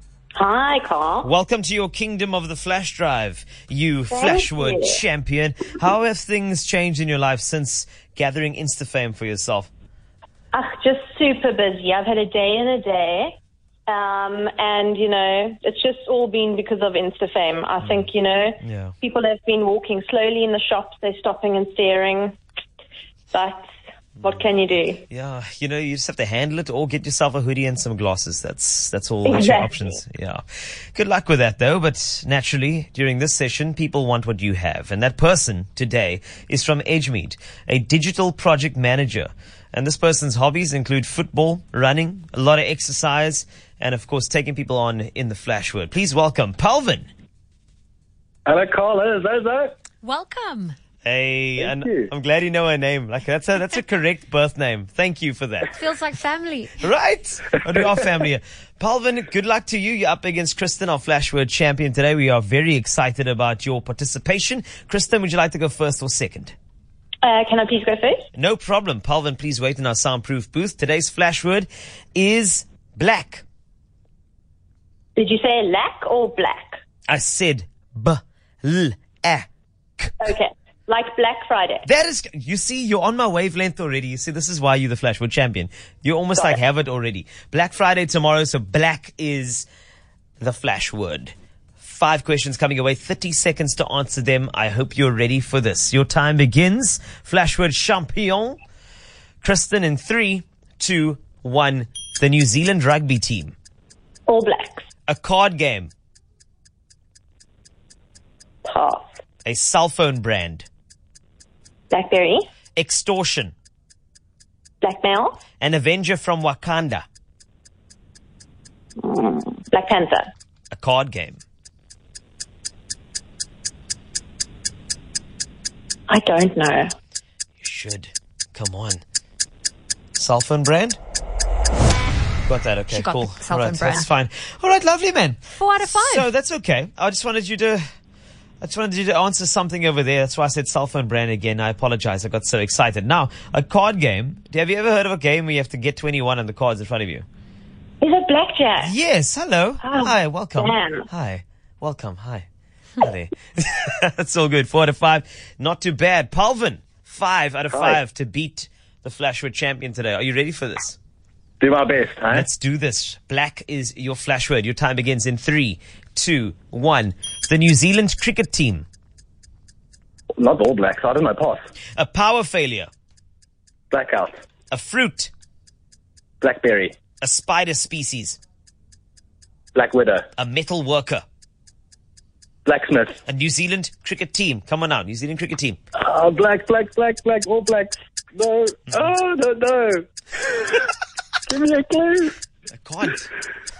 Hi, Carl. welcome to your kingdom of the flash drive, you Flashwood you. champion. How have things changed in your life since gathering Insta fame for yourself? Ugh, just super busy. I've had a day and a day. Um, and, you know, it's just all been because of Insta fame. I think, you know, Yeah. people have been walking slowly in the shops, they're stopping and staring. But what can you do? Yeah, you know, you just have to handle it or get yourself a hoodie and some glasses. That's that's all that's your Exactly. options. Yeah. Good luck with that though, but naturally during this session people want what you have. And that person today is from Edgemead, a digital project manager. And this person's hobbies include football, running, a lot of exercise, and of course taking people on in the flash word. Please welcome Palvin. Hello, Carl. Hello, Zozo. Welcome. Hey, and you. I'm glad you know her name. Like that's a that's a correct birth name. Thank you for that. Feels like family. Right? And we are family here. Palvin, good luck to you. You're up against Kristen, our Flashword champion today. We are very excited about your participation. Kristen, would you like to go first or second? Uh, can I please go first? No problem. Palvin, please wait in our soundproof booth. Today's Flashword is black. Did you say lack or black? I said b l a. Okay. Like Black Friday. That is, you see, you're on my wavelength already. You see, this is why you're the Flashwood champion. You almost like have it already. Black Friday tomorrow, so black is the Flashwood. Five questions coming away, 30 seconds to answer them. I hope you're ready for this. Your time begins. Flashwood champion. Kristen in three, two, one. The New Zealand rugby team. All blacks. A card game. Pass. A cell phone brand. Blackberry. Extortion. Blackmail. An Avenger from Wakanda. Mm. Black Panther. A card game. I don't know. You should. Come on. Cell phone brand? Got that, okay, She got cool. the cell All phone right, brand. That's fine. All right, lovely man. Four out of five. So that's okay. I just wanted you to I just wanted you to answer something over there. That's why I said cell phone brand again. I apologize. I got so excited. Now, a card game. Have you ever heard of a game where you have to get 21 on the cards in front of you? Is it blackjack? Yes, hello. Oh, Hi, welcome. damn. Hi, welcome. Hi. Hi there. That's all good. Four out of five. Not too bad. Palvin, five out of five to beat the Flashwood champion today. Are you ready for this? Do my best, eh? Let's do this. Black is your Flashword. Your time begins in three, two, one. The New Zealand cricket team. Not the All Blacks. I don't know. Pass. A power failure. Blackout. A fruit. Blackberry. A spider species. Black Widow. A metal worker. Blacksmith. A New Zealand cricket team. Come on now, New Zealand cricket team. Oh, black, black, black, black, All Blacks. No. Oh, no, no. Give me a clue. I can't.